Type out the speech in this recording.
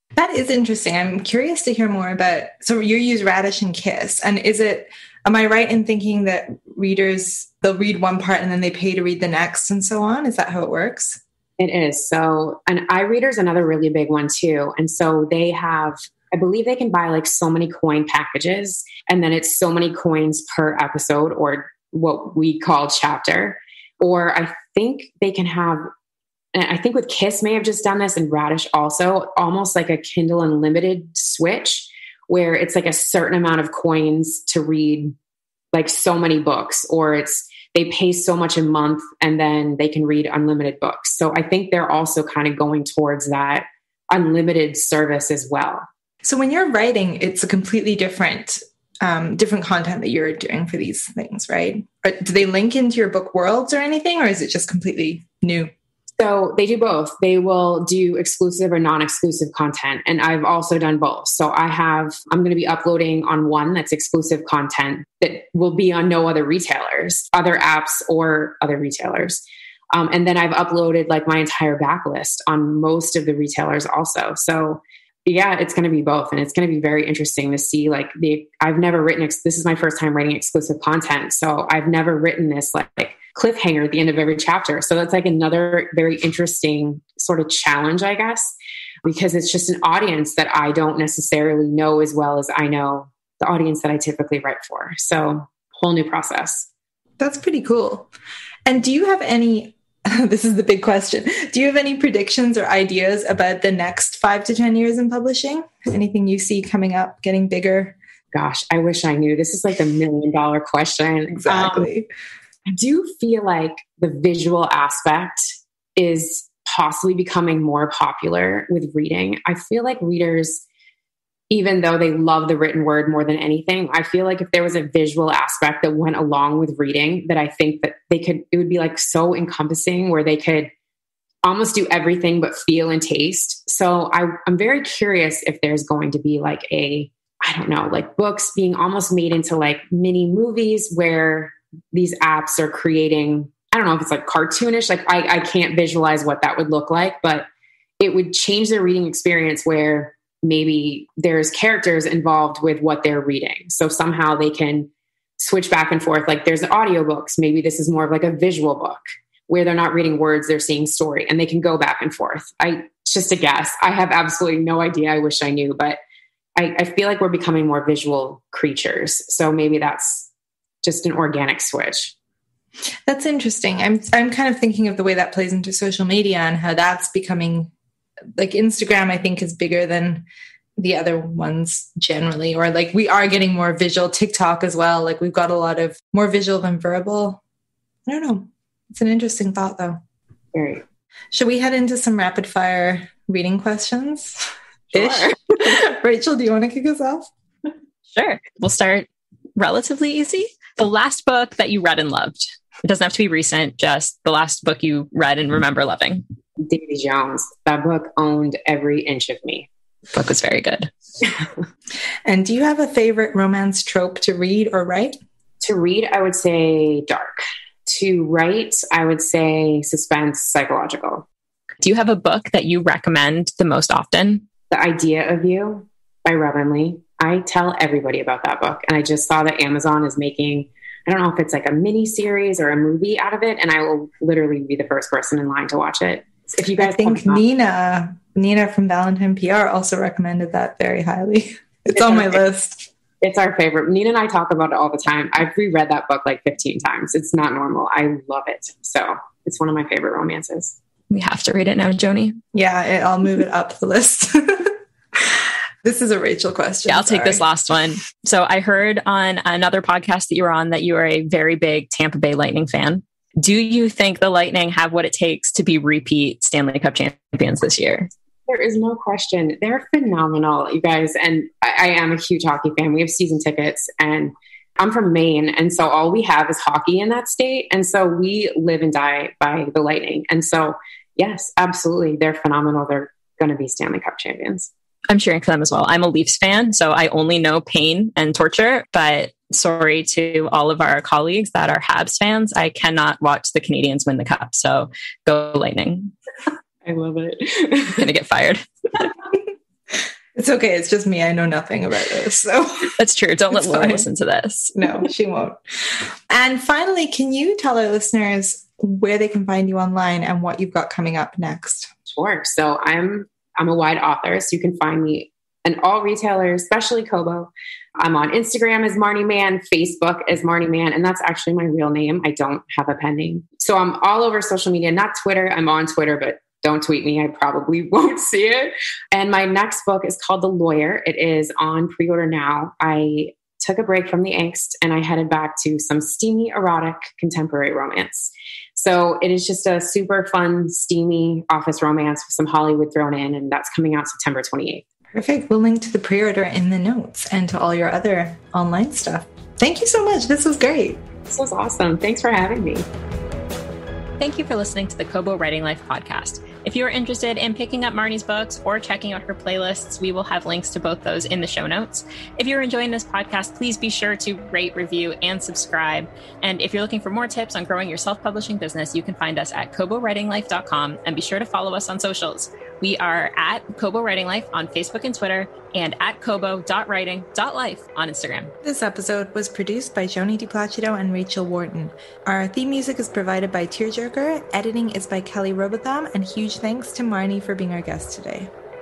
That is interesting. I'm curious to hear more about. So you use Radish and Kiss, and is it? Am I right in thinking that readers they'll read one part and then they pay to read the next, and so on? Is that how it works? It is. So, an iReader is another really big one too, and so they have I believe they can buy like so many coin packages, and then it's so many coins per episode or what we call chapter. Or I think they can have, and I think with Kiss may have just done this and Radish also, almost like a Kindle Unlimited switch where it's like a certain amount of coins to read like so many books, or it's they pay so much a month and then they can read unlimited books. So I think they're also kind of going towards that unlimited service as well. So when you're writing, it's a completely different um, different content that you're doing for these things, right? Or do they link into your book worlds or anything, or is it just completely new? So they do both. They will do exclusive or non-exclusive content, and I've also done both. So I have I'm going to be uploading on one that's exclusive content that will be on no other retailers, other apps, or other retailers. Um, and then I've uploaded like my entire backlist on most of the retailers also. So yeah, it's going to be both. And it's going to be very interesting to see like the, I've never written, ex- this is my first time writing exclusive content. So I've never written this like cliffhanger at the end of every chapter. So that's like another very interesting sort of challenge, I guess, because it's just an audience that I don't necessarily know as well as I know the audience that I typically write for. So whole new process. That's pretty cool. And do you have any this is the big question. Do you have any predictions or ideas about the next five to 10 years in publishing? Anything you see coming up, getting bigger? Gosh, I wish I knew. This is like a million dollar question. Exactly. Um, I do feel like the visual aspect is possibly becoming more popular with reading. I feel like readers even though they love the written word more than anything i feel like if there was a visual aspect that went along with reading that i think that they could it would be like so encompassing where they could almost do everything but feel and taste so I, i'm very curious if there's going to be like a i don't know like books being almost made into like mini movies where these apps are creating i don't know if it's like cartoonish like i, I can't visualize what that would look like but it would change their reading experience where maybe there's characters involved with what they're reading. So somehow they can switch back and forth. Like there's audiobooks. Maybe this is more of like a visual book where they're not reading words, they're seeing story and they can go back and forth. I just a guess. I have absolutely no idea. I wish I knew, but I, I feel like we're becoming more visual creatures. So maybe that's just an organic switch. That's interesting. I'm I'm kind of thinking of the way that plays into social media and how that's becoming like Instagram, I think, is bigger than the other ones generally, or like we are getting more visual. TikTok as well. Like we've got a lot of more visual than verbal. I don't know. It's an interesting thought, though. Very. Should we head into some rapid fire reading questions? Sure. Rachel, do you want to kick us off? Sure. We'll start relatively easy. The last book that you read and loved. It doesn't have to be recent, just the last book you read and remember loving. Davy Jones. That book owned every inch of me. Book was very good. and do you have a favorite romance trope to read or write? To read, I would say dark. To write, I would say suspense, psychological. Do you have a book that you recommend the most often? The Idea of You by Robinne Lee. I tell everybody about that book. And I just saw that Amazon is making I don't know if it's like a mini series or a movie out of it, and I will literally be the first person in line to watch it. If you guys I think Nina, Nina from Valentine PR also recommended that very highly. It's, it's on my list. It's our favorite. Nina and I talk about it all the time. I've reread that book like 15 times. It's not normal. I love it. So it's one of my favorite romances. We have to read it now, Joni. Yeah, I'll move it up the list. this is a Rachel question. Yeah, I'll Sorry. take this last one. So I heard on another podcast that you were on that you are a very big Tampa Bay Lightning fan. Do you think the Lightning have what it takes to be repeat Stanley Cup champions this year? There is no question. They're phenomenal, you guys. And I, I am a huge hockey fan. We have season tickets and I'm from Maine. And so all we have is hockey in that state. And so we live and die by the Lightning. And so, yes, absolutely. They're phenomenal. They're going to be Stanley Cup champions. I'm cheering for them as well. I'm a Leafs fan, so I only know pain and torture, but sorry to all of our colleagues that are Habs fans. I cannot watch the Canadiens win the cup. So go Lightning. I love it. I'm Gonna get fired. it's okay. It's just me. I know nothing about this. So that's true. Don't let Laura listen to this. No, she won't. And finally, can you tell our listeners where they can find you online and what you've got coming up next? Sure. So I'm I'm a wide author, so you can find me in all retailers, especially Kobo. I'm on Instagram as Marni Mann, Facebook as Marni Mann, and that's actually my real name. I don't have a pen name. So I'm all over social media, not Twitter. I'm on Twitter, but don't tweet me. I probably won't see it. And my next book is called The Lawyer. It is on pre order now. I took a break from the angst and I headed back to some steamy, erotic contemporary romance. So it is just a super fun, steamy office romance with some Hollywood thrown in, and that's coming out September 28th. Perfect. We'll link to the pre order in the notes and to all your other online stuff. Thank you so much. This was great. This was awesome. Thanks for having me. Thank you for listening to the Kobo Writing Life podcast. If you are interested in picking up Marni's books or checking out her playlists, we will have links to both those in the show notes. If you're enjoying this podcast, please be sure to rate, review, and subscribe. And if you're looking for more tips on growing your self publishing business, you can find us at KoboWritingLife.com and be sure to follow us on socials. We are at Kobo Writing Life on Facebook and Twitter and at kobo.writing.life on Instagram. This episode was produced by Joni DiPlacido and Rachel Wharton. Our theme music is provided by Tearjerker, editing is by Kelly Robotham, and huge thanks to Marni for being our guest today.